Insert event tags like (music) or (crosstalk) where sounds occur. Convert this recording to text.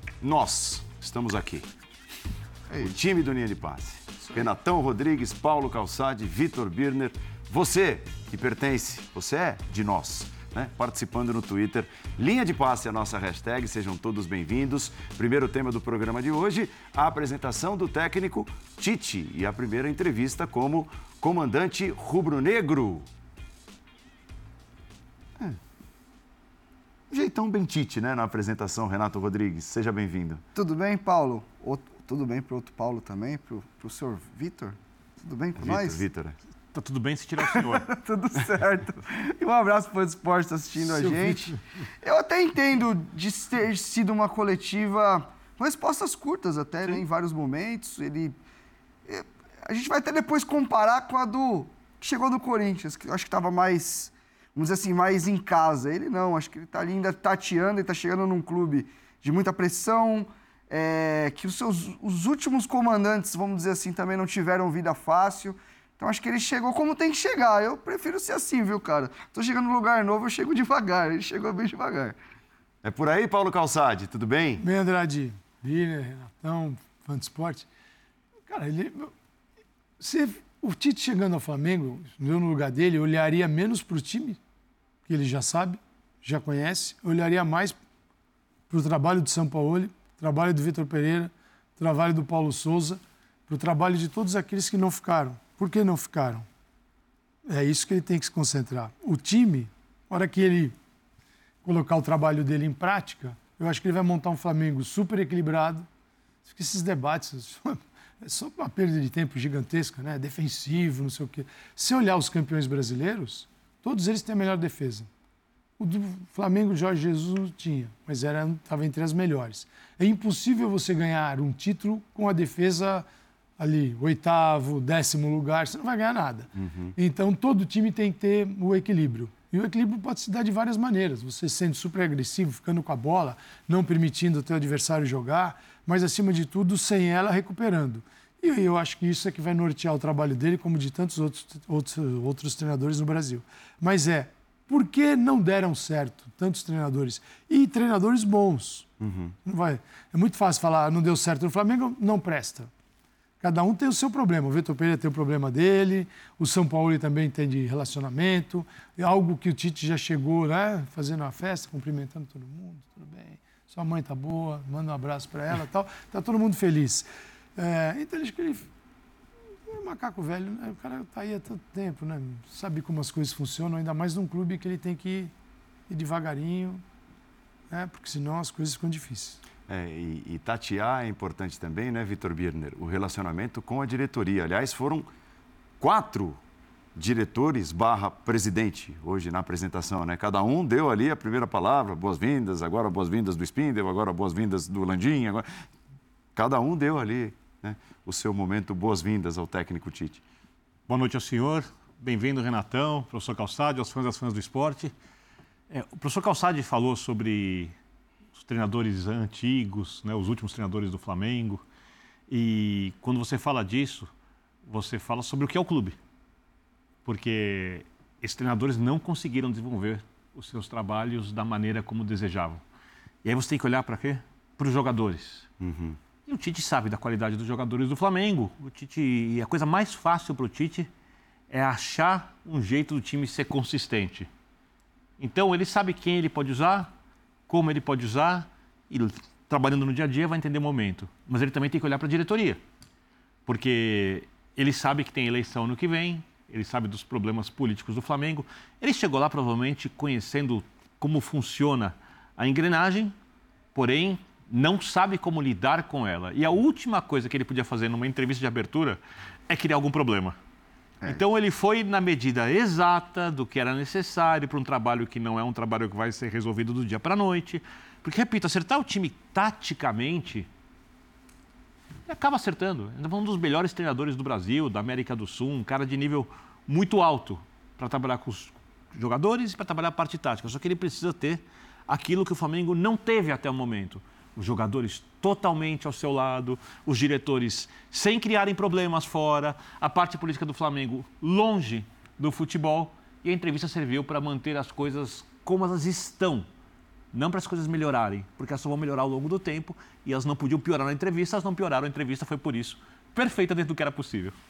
Nós estamos aqui. É o time do Linha de Passe. Renatão Rodrigues, Paulo Calçade, Vitor Birner. Você que pertence, você é de nós né, participando no Twitter. Linha de passe é a nossa hashtag, sejam todos bem-vindos. Primeiro tema do programa de hoje, a apresentação do técnico Tite e a primeira entrevista como comandante rubro-negro. É. Jeitão bem Tite, né, na apresentação, Renato Rodrigues. Seja bem-vindo. Tudo bem, Paulo? Outro, tudo bem para o outro Paulo também, para o senhor Vitor? Tudo bem com nós? Vitor, Tá tudo bem se tirar o senhor. (laughs) tudo certo. E um abraço para o esporte tá assistindo Seu a gente. Vídeo. Eu até entendo de ter sido uma coletiva com respostas curtas até, né, em vários momentos. Ele é, a gente vai até depois comparar com a do que chegou do Corinthians, que eu acho que estava mais, vamos dizer assim, mais em casa. Ele não, acho que ele está ali ainda tateando, ele está chegando num clube de muita pressão, é, que os seus os últimos comandantes, vamos dizer assim, também não tiveram vida fácil. Então acho que ele chegou como tem que chegar. Eu prefiro ser assim, viu, cara? Tô chegando num lugar novo, eu chego devagar. Ele chegou bem devagar. É por aí, Paulo Calçade, tudo bem? Bem, Andrade, Viner, Renatão, fã de esporte. Cara, ele. Se o Tite chegando ao Flamengo, eu no lugar dele, olharia menos para o time, que ele já sabe, já conhece, olharia mais para o trabalho de São Paulo, trabalho do Vitor Pereira, trabalho do Paulo Souza, para o trabalho de todos aqueles que não ficaram por que não ficaram? É isso que ele tem que se concentrar. O time, na hora que ele colocar o trabalho dele em prática, eu acho que ele vai montar um Flamengo super equilibrado. Esses debates (laughs) é só uma perda de tempo gigantesca, né? Defensivo, não sei o quê. Se olhar os campeões brasileiros, todos eles têm a melhor defesa. O do Flamengo, Jorge Jesus não tinha, mas estava entre as melhores. É impossível você ganhar um título com a defesa ali, oitavo, décimo lugar, você não vai ganhar nada. Uhum. Então, todo time tem que ter o equilíbrio. E o equilíbrio pode se dar de várias maneiras. Você sendo super agressivo, ficando com a bola, não permitindo o teu adversário jogar, mas, acima de tudo, sem ela, recuperando. E eu acho que isso é que vai nortear o trabalho dele, como de tantos outros, outros, outros treinadores no Brasil. Mas é, por que não deram certo tantos treinadores? E treinadores bons. Uhum. Não vai, é muito fácil falar, não deu certo no Flamengo, não presta. Cada um tem o seu problema. O Vitor Pereira tem o problema dele, o São Paulo também tem de relacionamento, é algo que o Tite já chegou, né, fazendo uma festa, cumprimentando todo mundo, tudo bem. Sua mãe tá boa, manda um abraço para ela, tal. Tá todo mundo feliz. É, então que ele é macaco velho, né? o cara tá aí há tanto tempo, né? Sabe como as coisas funcionam, ainda mais num clube que ele tem que ir, ir devagarinho, né? Porque senão as coisas ficam difíceis. É, e, e tatear é importante também, né, Vitor Birner? O relacionamento com a diretoria. Aliás, foram quatro diretores barra presidente hoje na apresentação, né? Cada um deu ali a primeira palavra, boas-vindas, agora boas-vindas do Spindle, agora boas-vindas do Landim, agora... Cada um deu ali né, o seu momento boas-vindas ao técnico Tite. Boa noite ao senhor, bem-vindo Renatão, professor Calçade, aos fãs das fãs do esporte. É, o professor Calçade falou sobre os treinadores antigos, né, os últimos treinadores do Flamengo. E quando você fala disso, você fala sobre o que é o clube. Porque esses treinadores não conseguiram desenvolver os seus trabalhos da maneira como desejavam. E aí você tem que olhar para quê? Para os jogadores. Uhum. E o Tite sabe da qualidade dos jogadores do Flamengo. O Tite, e a coisa mais fácil para o Tite é achar um jeito do time ser consistente. Então ele sabe quem ele pode usar, como ele pode usar e trabalhando no dia a dia vai entender o momento. Mas ele também tem que olhar para a diretoria, porque ele sabe que tem eleição no que vem, ele sabe dos problemas políticos do Flamengo. Ele chegou lá provavelmente conhecendo como funciona a engrenagem, porém não sabe como lidar com ela. E a última coisa que ele podia fazer numa entrevista de abertura é criar algum problema. É. Então ele foi na medida exata do que era necessário para um trabalho que não é um trabalho que vai ser resolvido do dia para a noite. Porque, repito, acertar o time taticamente, ele acaba acertando. Ele é um dos melhores treinadores do Brasil, da América do Sul, um cara de nível muito alto para trabalhar com os jogadores e para trabalhar a parte tática. Só que ele precisa ter aquilo que o Flamengo não teve até o momento. Os jogadores totalmente ao seu lado, os diretores sem criarem problemas fora, a parte política do Flamengo longe do futebol. E a entrevista serviu para manter as coisas como elas estão, não para as coisas melhorarem, porque elas só vão melhorar ao longo do tempo e elas não podiam piorar na entrevista, elas não pioraram a entrevista, foi por isso perfeita dentro do que era possível.